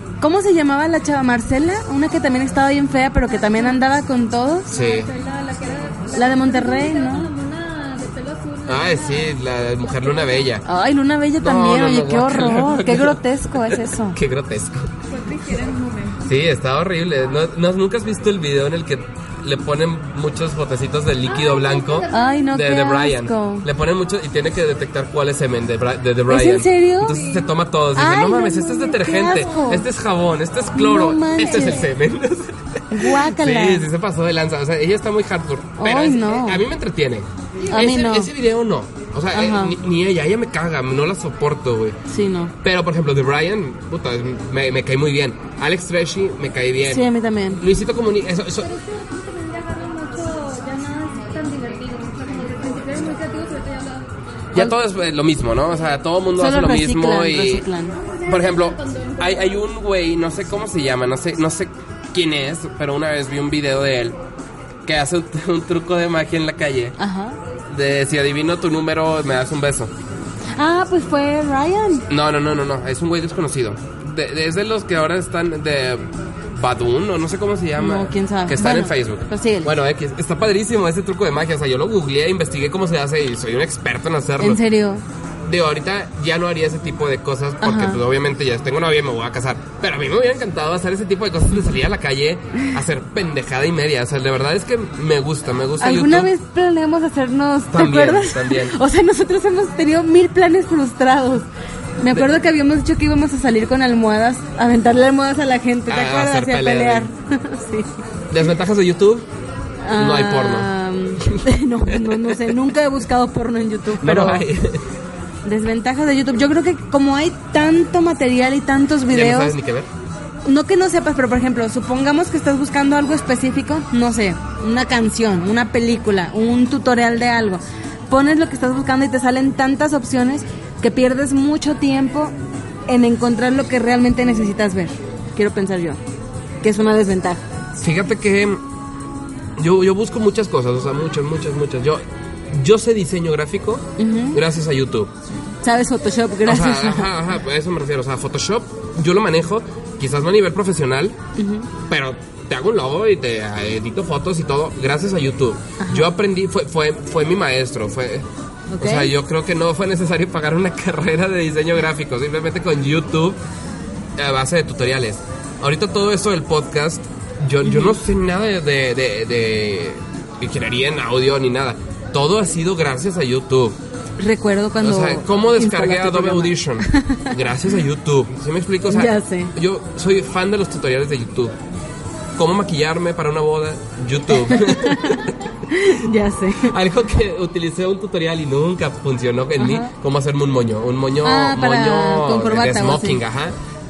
¿Cómo se llamaba la chava Marcela? Una que también estaba bien fea, pero que también andaba con todos. Sí. La de Monterrey, ¿no? Ay, sí, la mujer luna bella. Ay, Luna Bella No, también, no, no, oye, qué guácala, horror, qué guácala. grotesco es eso. Qué grotesco. Sí, está horrible. ¿No, no- nunca has visto el video en el que le ponen muchos botecitos de líquido blanco Ay, no, de, qué de Brian? asco. Le ponen muchos y tiene que detectar cuál es semen de, Bri- de, de Brian. en serio? Entonces se toma todos. Dice, Ay, no no mames, este es mames, qué detergente, asco. este es jabón, este es cloro, No este es el manches. semen. Guácala. Sí, sí se pasó de lanza. O sea, ella está muy hardcore. Pero Ay, es- no. a mí me entretiene. A mí ese, no. ese video no. O sea, eh, Ajá. ni, ni ella, ella me caga, no la soporto, güey. Sí, no. Pero, por ejemplo, de Brian, puta, me, me caí muy bien. Alex Treshy, me caí bien. Sí, a mí también. Luisito Comunica, eso, eso- Pero es que ahorita también ya agarran mucho, ya nada es tan divertido. O sea, como que al principio era muy creativo, pero ahorita ya lo- ya todo es eh, lo mismo, ¿no? O sea, todo el mundo Solo hace lo reciclan, mismo y... reciclan. Por ejemplo, hay, hay un güey, no sé cómo se llama, no sé, no sé quién es, pero una vez vi un video de él que hace un, un truco de magia en la calle. Ajá. De si adivino tu número, me das un beso. Ah, pues fue Ryan. No, no, no, no, no. Es un güey desconocido. De, de- es de los que ahora están de Badun o no sé cómo se llama. No, quién sabe. Que están Bueno, en Facebook. pues síguelo. Bueno, X. Está padrísimo ese truco de magia. O sea, yo lo googleé, investigué cómo se hace y soy un experto en hacerlo. En serio. Digo, ahorita ya no haría ese tipo de cosas porque Ajá. pues, obviamente ya tengo novia y me voy a casar. Pero a mí me hubiera encantado hacer ese tipo de cosas de salir a la calle, hacer pendejada y media. O sea, la verdad es que me gusta, me gusta ¿Alguna YouTube. vez planeamos hacernos, ¿te También, acuerdas? también. O sea, nosotros hemos tenido mil planes frustrados. Me acuerdo que habíamos dicho que íbamos a salir con almohadas, a aventarle almohadas a la gente, ¿te Ah, acuerdas? hacer Y a pelea, pelear. sí. Desventajas de YouTube, no hay porno. Ah, No, no, no sé, nunca he buscado porno en YouTube, No pero lo hay. desventajas de YouTube. Yo creo que como hay tanto material y tantos Ya no videos, sabes ni qué ver. no que no sepas, pero por ejemplo, supongamos que estás buscando algo específico, no sé, una canción, una película, un tutorial de algo. Pones lo que estás buscando y te salen tantas opciones que pierdes mucho tiempo en encontrar lo que realmente necesitas ver. Quiero pensar yo, que es una desventaja. Fíjate que yo, yo busco muchas cosas, o sea, muchas, muchas, muchas. Yo, yo sé diseño gráfico Ujú. gracias a YouTube. ¿Sabes Photoshop? Gracias. O sea, ajá, ajá, a eso me refiero. O sea, Photoshop yo lo manejo, quizás no a nivel profesional, pero te hago un logo y te eh, edito fotos y todo gracias a YouTube. Yo aprendí, fue, fue, fue mi maestro, fue... Ok. O sea, yo creo que no fue necesario pagar una carrera de diseño gráfico, simplemente con YouTube a base de tutoriales. Ahorita todo esto del podcast, yo, yo no sé nada de, de- de- de ingeniería en audio ni nada. Todo ha sido gracias a YouTube. Recuerdo cuando. O sea, ¿cómo instalaste descargué el Adobe programa. Audition? Gracias a YouTube. ¿Sí me explico? O sea, Ya sé. yo soy fan de los tutoriales de YouTube. ¿Cómo maquillarme para una boda? YouTube. ya sé. Algo que utilicé un tutorial y nunca funcionó en mí, cómo hacerme un moño. Un moño, Ah, para- moño con de corbata o así. smoking, ajá.